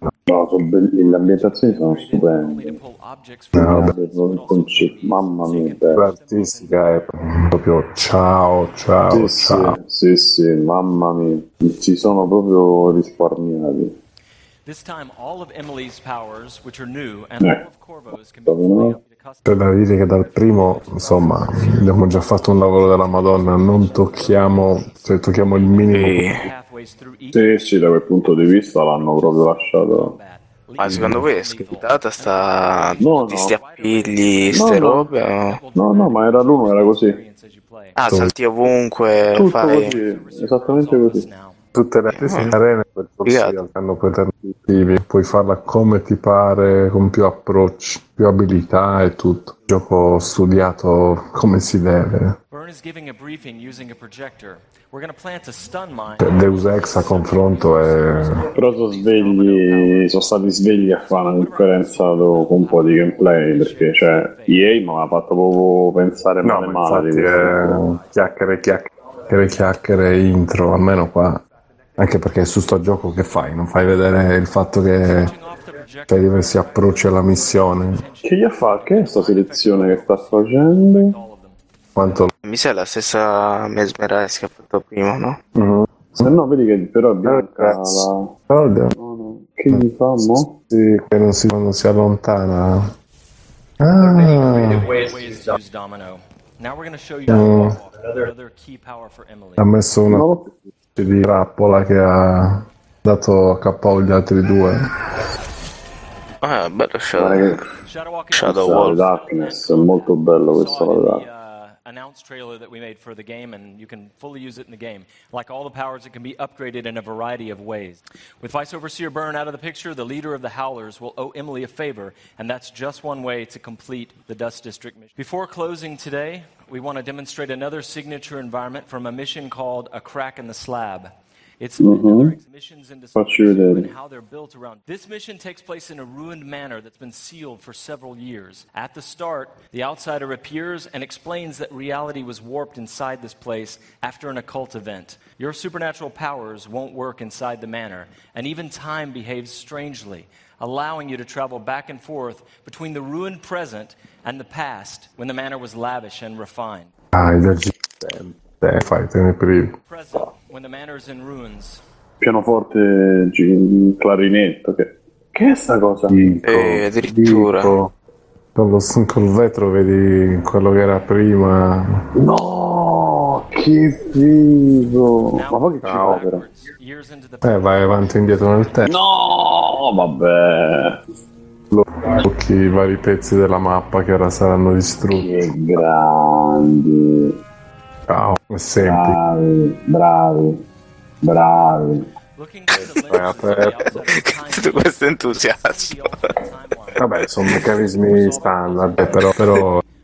No, sono belli- le ambientazioni sono stupende. No, vabbè. Il conce- Mamma mia, bello. L'artistica è proprio ciao, ciao, sì, ciao. Sì, sì, mamma mia. Si sono proprio risparmiati. This time, all of Emily's powers, which are new, and all Eh. of Corvo's can be Proprio no? C'è da dire che dal primo, insomma, abbiamo già fatto un lavoro della Madonna, non tocchiamo, cioè tocchiamo il minimo. Sì, sì, da quel punto di vista l'hanno proprio lasciato. Ma secondo voi è scrittata sta... tutti sti appigli, No, ste no. robe? o- No, no, ma era l'uno, era così. Ah, salti ovunque, Tutto fai... Ah. così, esattamente così. Tutte le arene per corsia hanno quei tentativi, puoi farla come ti pare, con più approcci, più abilità e tutto. Gioco studiato come si deve. Burn is giving a briefing using a projector. We're going to plant a stun mine. Cioè, Deus Ex a confronto è... Però sono svegli, sono stati svegli a fare una conferenza do- con un po' di gameplay perché cioè EA mi ha fatto proprio pensare No, male ma male infatti di questo. è chiacchiere, chiacchiere, chiacchiere, intro, almeno qua. Anche perché su sto gioco che fai? Non fai vedere il fatto che c'hai diversi approcci alla missione? Che gli ha fatto? Che è sta selezione che sta facendo? Quanto... Mi sa la stessa mesmerais che ha fatto prima, no? Mm-hmm. Se no vedi che però è bianca la... Guarda, Che gli fa mo? sì, che non si, non si allontana. Ah, Ways to use Domino. Now we're going to show you Mm. another, another key power for Emily. ha messo una specie di trappola che ha dato KO gli altri due. Ah, bello Guarda Shadow. che- Shadow Questa Wolf. Darkness, è molto bello questo la Darkness. Announce trailer that we made for the game, and you can fully use it in the game. Like all the powers, it can be upgraded in a variety of ways. With Vice Overseer Byrne out of the picture, the leader of the Howlers will owe Emily a favor, and that's just one way to complete the Dust District mission. Before closing today, we want to demonstrate another signature environment from a mission called A Crack in the Slab. It's Mm-hmm. another missions into Facci vedere. how they're built around. This mission takes place in a ruined manor that's been sealed for several years. At the start, the outsider appears and explains that reality was warped inside this place after an occult event. Your supernatural powers won't work inside the manor, and even time behaves strangely, allowing you to travel back and forth between the ruined present and the past when the manor was lavish and refined. Ah, i viaggi del tempo. Eh, fai, te ne privi. Present, when the manor is in ruins, Pianoforte, gi- clarinetto, che... Che è sta cosa? Eh, addirittura. Con lo, col vetro vedi quello che era prima. No, che figo! Ma poi che ci fa però? Eh, vai avanti e indietro nel tempo. No, vabbè. Tocchi i vari pezzi della mappa che ora saranno distrutti. Che grandi. Ciao, è semplice. Bravi, bravi, bravi. È aperto. Tutto questo entusiasmo. Vabbè, sono meccanismi standard, eh, però, però